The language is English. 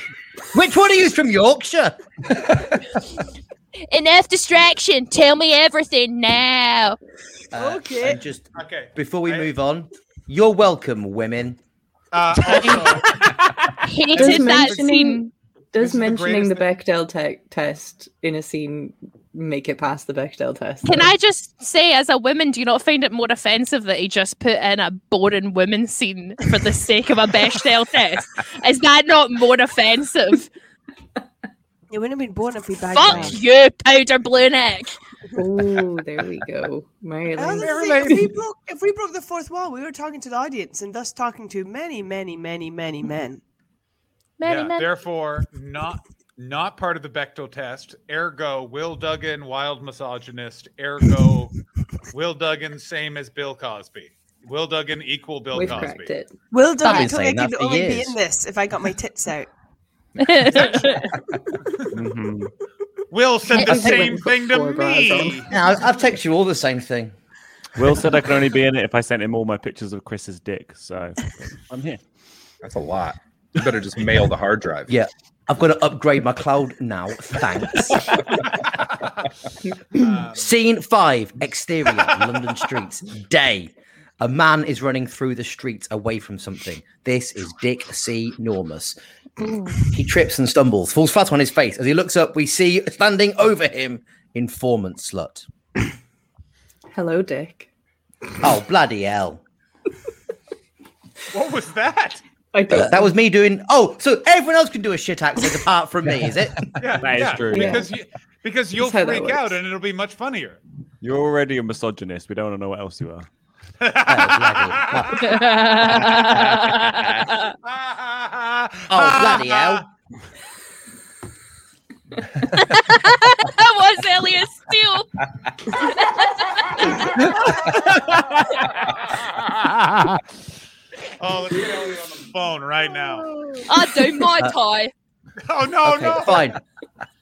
Which one of you is from Yorkshire? Enough distraction. Tell me everything now. Uh, Okay. and just Okay. before we move on, you're welcome, women. Uh, also, Hated that scene. This does is the mentioning greatest the, thing- Bechdel te- test in a scene make it past the Bechdel test? Can though? I just say, as a woman, do you not find it more offensive that he just put in a boring women scene for the sake of a Bechdel test? Is that not more offensive? You wouldn't have been born if we bagged Fuck you, powder blue neck. Oh, there we go. I was Marilyn. gonna say, if, we broke, if we broke the fourth wall, we were talking to the audience and thus talking to many, many, many, many men. yeah, Therefore, not not part of the Bechtel test. Ergo, Will Duggan, wild misogynist. Ergo, Will Duggan, same as Bill Cosby. Will Duggan equal Bill Cosby. Will I've Duggan been told me I saying that could for only be years. in this if I got my tits out. Mm-hmm. Will said the I think we same put thing to four bras on. me. Yeah, I- I've texted you all the same thing. Will said I could only be in it if I sent him all my pictures of Chris's dick. So I'm here. That's a lot. You better just mail the hard drive. Yeah. I've got to upgrade my cloud now. Thanks. Scene five, exterior, London streets, day. A man is running through the streets away from something. This is Dick C. Normus. He trips and stumbles, falls flat on his face. As he looks up, we see standing over him, informant slut. Hello, Dick. Oh, bloody hell. What was that? I don't. That was me doing. Oh, so everyone else can do a shit accent apart from me, is it? Yeah, That is yeah, true. Because you, because you'll That's how that freak works. out and it'll be much funnier. You're already a misogynist. We don't want to know what else you are. Oh, bloody hell. that was Elliot Steele. Oh, let's get Ellie on the phone right now. I do my tie. Oh no, okay, no. fine,